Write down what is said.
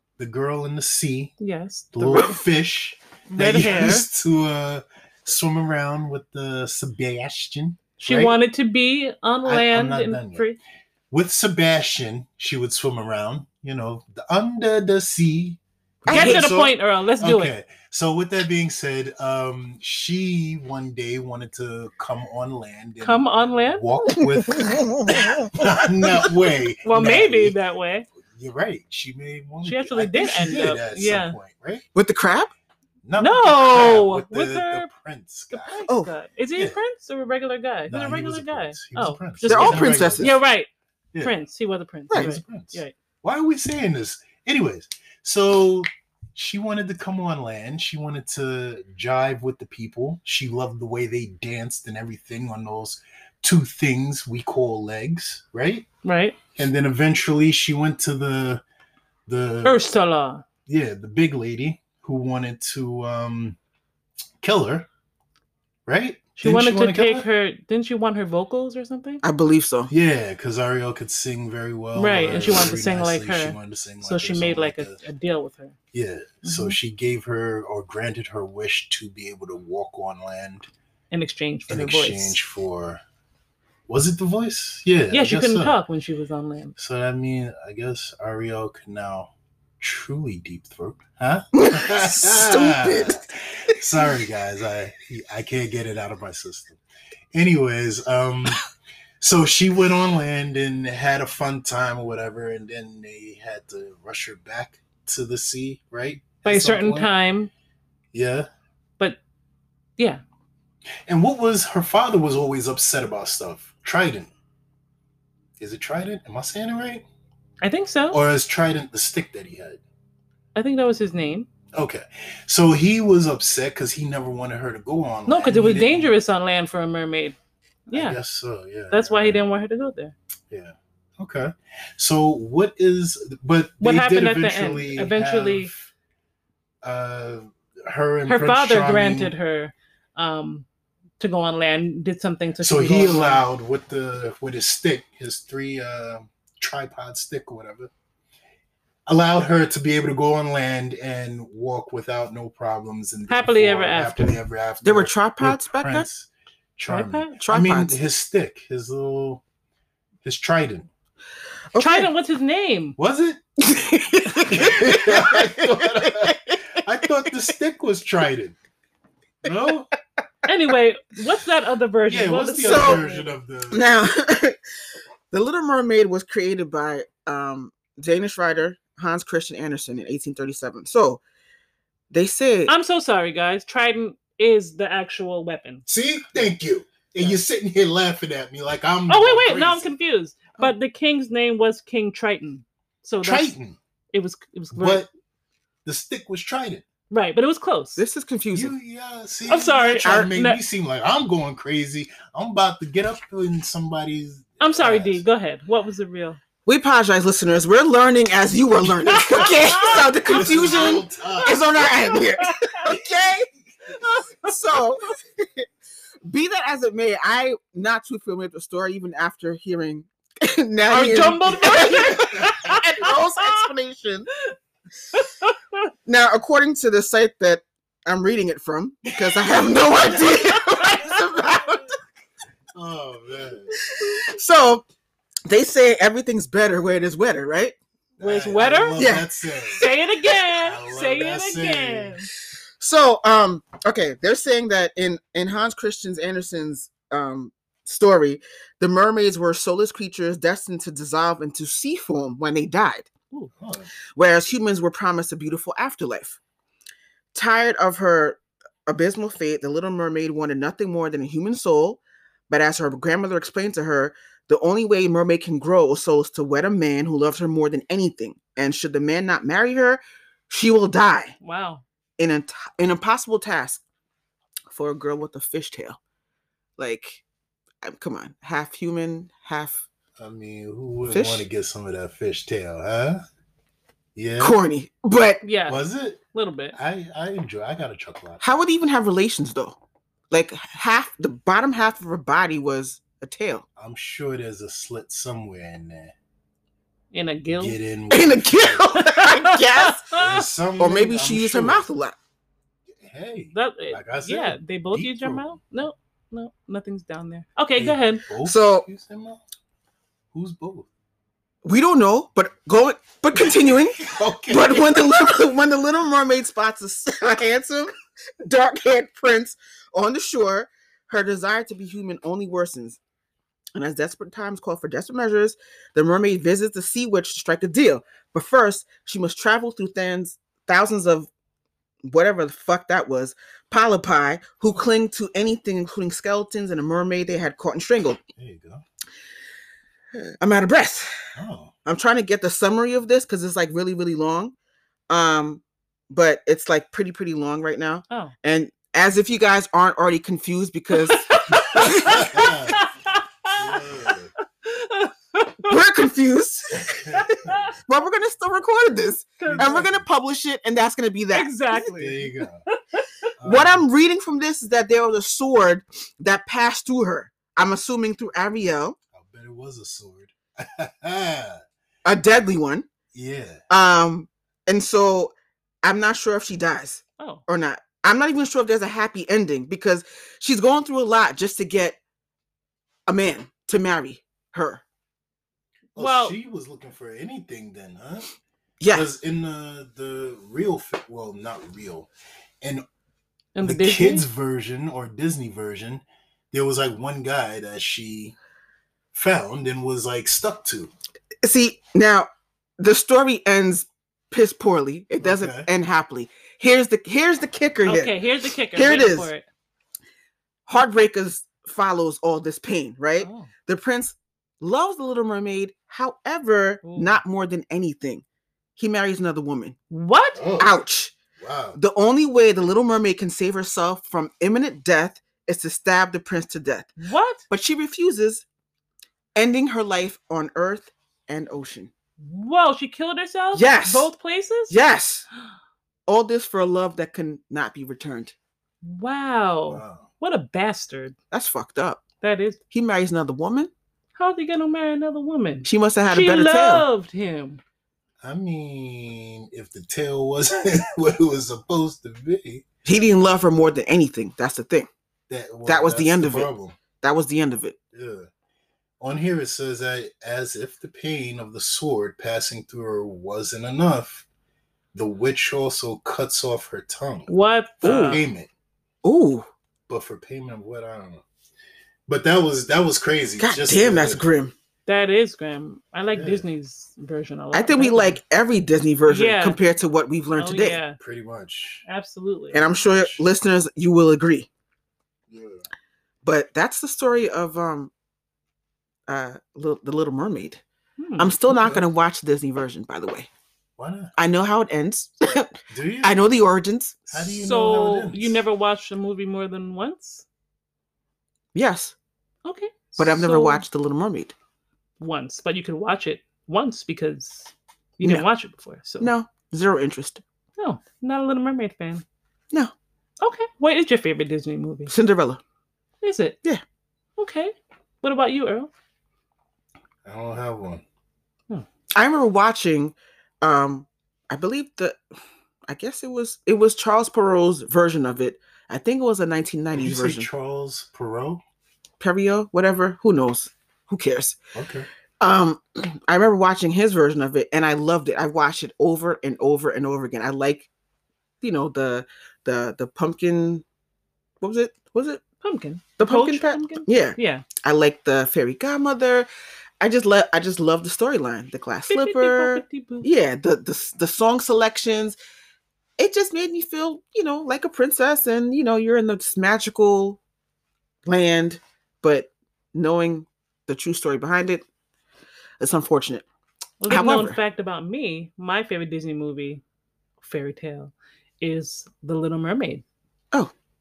the girl in the sea, Yes. the the little fish red that hair. used to uh, swim around with the Sebastian. She right? wanted to be on I- I'm land not done and yet. free. With Sebastian, she would swim around. You know, the- under the sea. Get to the So- point, Earl. Let's do it. So with that being said, um, she one day wanted to come on land. and Come on land. Walk with. no way. Well, No, maybe that way. You're right. She may. want She to- actually I think did she end up- At yeah. Some point, right. With the crab? Not No, with the, crab, with with the, her- the prince The guy. prince Oh. guy. Is he a Yeah. prince or a regular guy? He's Nah, a he regular was a guy. prince. He was a Oh, prince. just They're all kidding. princesses. You're right. Yeah. Prince. He was a prince. Right. He You're was a right. prince. Yeah. Why are we saying this? Anyways, so she wanted to come on land. She wanted to jive with the people. She loved the way they danced and everything on those two things we call legs, right? Right. And then eventually she went to the the Ursula. yeah, the big lady who wanted to um kill her, right? She Didn't wanted to wanna kill take her. Didn't she want her vocals or something? I believe so. Yeah, because Ariel could sing very well, Right, and she wanted to very sing like her. She wanted to sing So like she her, made something like a, Mm-hmm. that. a deal with her. Yeah. So Mhm. she gave her or granted her wish to be able to walk on land in exchange for in her exchange voice. for was it the voice? Yeah. Yeah, I she guess couldn't so. talk when she was on land. So that means I guess Ariel can now truly deep throat. Huh? Stupid. Sorry guys, I I can't get it out of my system. Anyways, um so she went on land and had a fun time or whatever, and then they had to rush her back to the sea, right? By At a some certain point? time, Yeah. yeah, And what was her father was always upset about stuff? Trident. Is it Trident? Am I saying it right? I think so. Or is Trident the stick that he had? I think that was his name. Okay. So he was upset because he never wanted her to go on. No, land. because Oh, He it was didn't- dangerous on land for a mermaid. I Yeah, guess so, yeah. that's why he right. didn't want her to go there. Yeah. Okay. So what is but What they happened at did the end? eventually Eventually- have, uh her and Her Prince father Charming- granted her um, to go on land, did something to. So she could he go on land. allowed with the with his stick, his three uh, tripod stick or whatever, allowed her to be able to go on land and walk without no problems and Happily therefore ever after. Happily ever after. There were with tripods back then? Prince Charming. Tripod? I mean, Tripods. his stick, his little, his trident. Okay. Trident, what's his name? Was it? I thought- I thought the stick was trident. No. Anyway, what's that other version? Yeah. What What's was the other so- version of the? now, The Little Mermaid was created by um, Danish writer Hans Christian Andersen in 1837. So they said I'm so sorry, guys. Trident is the actual weapon. See, thank you. And you're sitting here laughing at me like I'm. Oh wait, wait. No, I'm crazy. confused. But the king's name was King Triton. So that's, Triton, it was it was right, but the stick was Trident. right, but it was close. this is confusing. You, yeah, see, I'm sorry, you're trying I- to make no. me seem like I'm going crazy. I'm about to get up in somebody's. I'm sorry, ass. D. Go ahead. What was the real? we apologize, listeners. We're learning as you were learning. Okay, so the This is confusion real time. is on our end here. Okay, so be that as it may, I'm not too familiar with the story, even after hearing now Our hearing- jumbled version. and Earl's explanation. now, according to the site that I'm reading it from, because I have no idea what it's about. Oh man, So they say everything's better where it is wetter, right? Where's I- I wetter? love Yeah. that saying. Say it I again. love Say that it again. So, um, okay, they're saying that in in Hans Christian Andersen's um story, the mermaids were soulless creatures destined to dissolve into sea foam when they died. Huh. whereas humans were promised a beautiful afterlife. Tired of her abysmal fate, the little mermaid wanted nothing more than a human soul. But as her grandmother explained to her, the only way a mermaid can grow a soul is to wed a man who loves her more than anything. And should the man not marry her, she will die. Wow. An, int- an impossible task for a girl with a fishtail. Like, um, come on, half human, half I mean, who wouldn't Fish? want to get some of that fish tail, huh? Yeah. corny. But Yeah, a Was it? little bit. I I enjoy. I got a chuckle out. of it. How would they even have relations though? Like half the bottom half of her body was a tail. I'm sure there's a slit somewhere in there. in a gill. Get in. In a with- gill, I guess. There's something, Or maybe she I'm used her sure. mouth a lot. Hey, That- like I said, yeah, they both deep use your throat. mouth. No, no, nothing's down there. Okay, They go ahead. both So- use their mouth? who's both? We don't know, but going, but continuing. Okay. But when the little, when the Little Mermaid spots a s- a handsome, dark-haired prince on the shore, her desire to be human only worsens. And as desperate times call for desperate measures, the mermaid visits the sea witch to strike a deal. But first, she must travel through thans, thousands of whatever the fuck that was polypi who cling to anything, including skeletons and a mermaid they had caught and strangled. there you go. I'm out of breath. Oh, I'm trying to get the summary of this because it's like really, really long. Um, but it's like pretty, pretty long right now. Oh. And as if you guys aren't already confused because yeah. we're confused, but we're gonna still record this and we're gonna Exactly. publish it, and that's gonna be that. there exactly. you go. What Um, I'm reading from this is that there was a sword that passed through her. I'm assuming through Ariel, I bet it was a sword. a deadly one. yeah. Um, and so I'm not sure if she dies. Oh, or not. I'm not even sure if there's a happy ending because she's going through a lot just to get a man to marry her. Oh, Well- she was looking for anything then, huh? Yes. Because in the the real, fi- well, not real, in and the, the, Disney? kids version or Disney version, there was like one guy that she found and was like stuck to. See, now the story ends piss poorly. It doesn't Okay. end happily. Here's the here's the kicker here. Okay, here's the kicker. Here it Wait is. for it. Heartbreakers follows all this pain, right? Oh. The prince loves the little mermaid, however, Ooh. not more than anything. He marries another woman. What? Oh, Ouch. wow! The only way the little mermaid can save herself from imminent death is to stab the prince to death. What? But she refuses, ending her life on earth and ocean. Whoa, she killed herself? Yes. Both places? Yes. All this for a love that can not be returned. Wow. Wow. What a bastard. That's fucked up. That is. He marries another woman. How's he gonna marry another woman? She must have had She a better tale. loved him. I mean, if the tail wasn't what it was supposed to be, He didn't love her more than anything. That's the thing. that well, That was the that's end of it. problem. That was the end of it. Yeah. On here it says that as if the pain of the sword passing through her wasn't enough, the witch also cuts off her tongue. What For the- payment. Ooh, But for payment of what I don't know. But that was that was crazy. god damn, the- that's grim. that is grim. I like Yeah. Disney's version a lot. I think we better. like every Disney version Yeah. compared to what we've learned Oh, today. Yeah, pretty much. absolutely. And I'm sure Gosh. listeners, you will agree. Yeah. but that's the story of um uh Lit- the little mermaid Hmm. i'm still not okay. going to watch the disney version by the way Why not? i know how it ends Do you? i know the origins How do you so know? how it you ends? never watched a movie more than once? yes Okay. but i've never so watched the little mermaid once, but you could watch it once because you didn't No. watch it before. So no zero interest no, not a Little Mermaid fan. No. Okay. What is your favorite Disney movie? cinderella Is it? Yeah. Okay. What about you, Earl? I don't have one. i remember watching um i believe the i guess it was it was charles perrault's version of it i think it was a Did you 1990s say version Charles Perrault? Perriot, whatever who knows who cares Okay. um i remember watching his version of it and i loved it i watched it over and over and over again i like you know the the the pumpkin what was it was it Pumpkin. the pumpkin Poached pat yeah Yeah. i like the fairy godmother i just love i just love the storyline the glass slipper Bippity-boppity-boo. yeah the, the s- the song selections it just made me feel you know like a princess and you know you're in this magical land but knowing the true story behind it it's unfortunate Well, there's known However- fact about me, my favorite Disney movie, fairy tale, is The Little Mermaid. Oh.